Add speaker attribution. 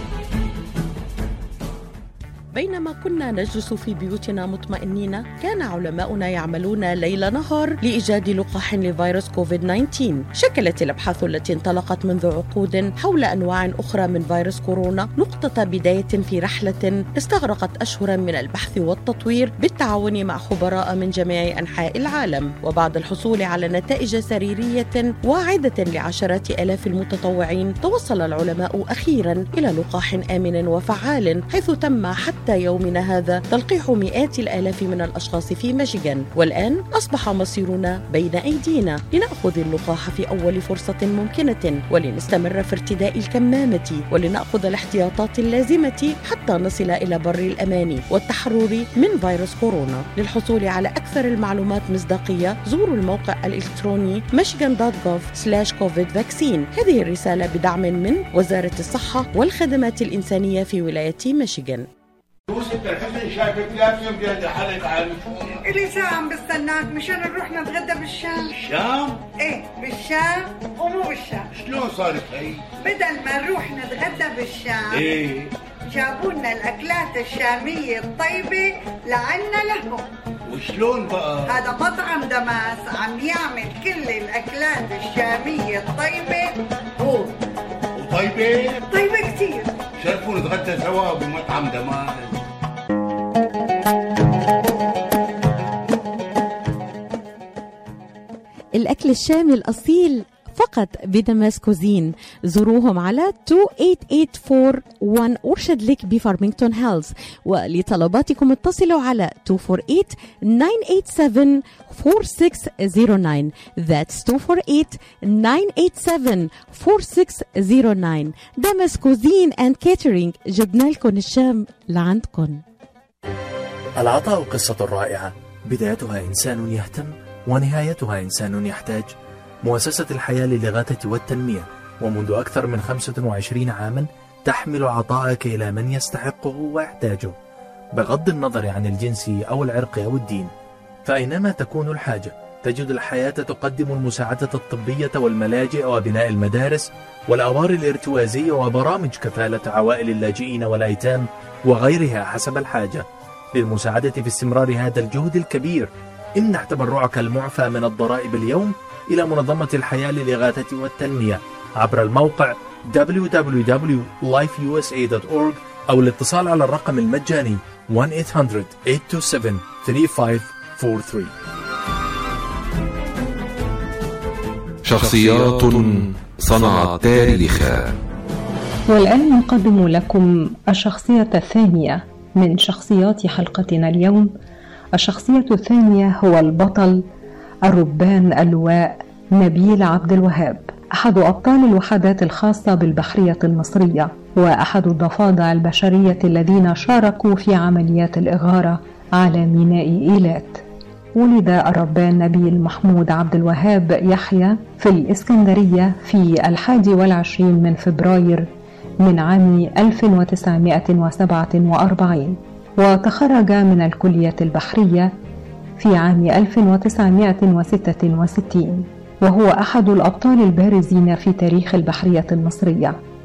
Speaker 1: بينما كنا نجلس في بيوتنا مطمئنين كان علماؤنا يعملون ليل نهار لإيجاد لقاح لفيروس كوفيد 19 شكلت الأبحاث التي انطلقت منذ عقود حول أنواع أخرى من فيروس كورونا نقطة بداية في رحلة استغرقت اشهرا من البحث والتطوير بالتعاون مع خبراء من جميع أنحاء العالم. وبعد الحصول على نتائج سريرية واعدة لعشرات آلاف المتطوعين توصل العلماء أخيرا إلى لقاح آمن وفعال حيث تم حتى حتى يومنا هذا تلقيح مئات الآلاف من الأشخاص في ميشيغان والآن أصبح مصيرنا بين أيدينا. لنأخذ اللقاح في أول فرصة ممكنة ولنستمر في ارتداء الكمامة ولنأخذ الاحتياطات اللازمة حتى نصل إلى بر الأمان والتحرر من فيروس كورونا. للحصول على أكثر المعلومات مصداقية زوروا الموقع الإلكتروني michigan.gov/covid vaccine. هذه الرسالة بدعم من وزارة الصحة والخدمات الإنسانية في ولاية ميشيغان
Speaker 2: يوسف الحسن شايفك لابسه بيد حالك عارف
Speaker 3: إلي ساعة عم بستناك. مشان نروح نتغدى بالشام.
Speaker 2: الشام؟
Speaker 3: إيه بالشام. ومو بالشام.
Speaker 2: شلون صارت هي؟
Speaker 3: بدل ما نروح نتغدى بالشام
Speaker 2: إيه.
Speaker 3: جابوا لنا الأكلات الشامية الطيبة لعنا لهم.
Speaker 2: وشلون بقى؟
Speaker 3: هذا مطعم دماس عم يعمل كل الأكلات الشامية الطيبة. هو
Speaker 2: وطيبة؟
Speaker 3: طيبة كتير
Speaker 2: شرفوا نتغدى سوا بمطعم دماس
Speaker 1: الأكل الشامي الأصيل فقط بدماس كوزين زوروهم على 28841 أورشد ليك بفارمينغتون هيلز ولطلباتكم اتصلوا على 248 987 4609 That's 248 4609 دمس كوزين اند كاترينج جبنا لكم الشام لعندكم
Speaker 4: العطاء قصة رائعة. بدايتها إنسان يهتم ونهايتها إنسان يحتاج. مؤسسة الحياة للإغاثة والتنمية ومنذ أكثر من 25 عاما تحمل عطاءك إلى من يستحقه ويحتاجه بغض النظر عن الجنس أو العرق أو الدين. فأينما تكون الحاجة تجد الحياة تقدم المساعدة الطبية والملاجئ وبناء المدارس والأوار الارتوازية وبرامج كفالة عوائل اللاجئين والأيتام وغيرها حسب الحاجة. للمساعدة في استمرار هذا الجهد الكبير امنح تبرعك المعفى من الضرائب اليوم إلى منظمة الحياة للإغاثة والتنمية عبر الموقع www.lifeusa.org أو الاتصال على الرقم المجاني 1-800-827-3543
Speaker 5: شخصيات صنعت تاريخا
Speaker 6: والآن نقدم لكم الشخصية الثانية من شخصيات حلقتنا اليوم. الشخصية الثانية هو البطل الربان اللواء نبيل عبد الوهاب أحد أبطال الوحدات الخاصة بالبحرية المصرية وأحد الضفادع البشرية الذين شاركوا في عمليات الإغارة على ميناء إيلات. ولد الربان نبيل محمود عبد الوهاب يحيى في الإسكندرية في الحادي والعشرين من فبراير من عام 1947 وتخرج من الكلية البحرية في عام 1966 وهو أحد الأبطال البارزين في تاريخ البحرية المصرية.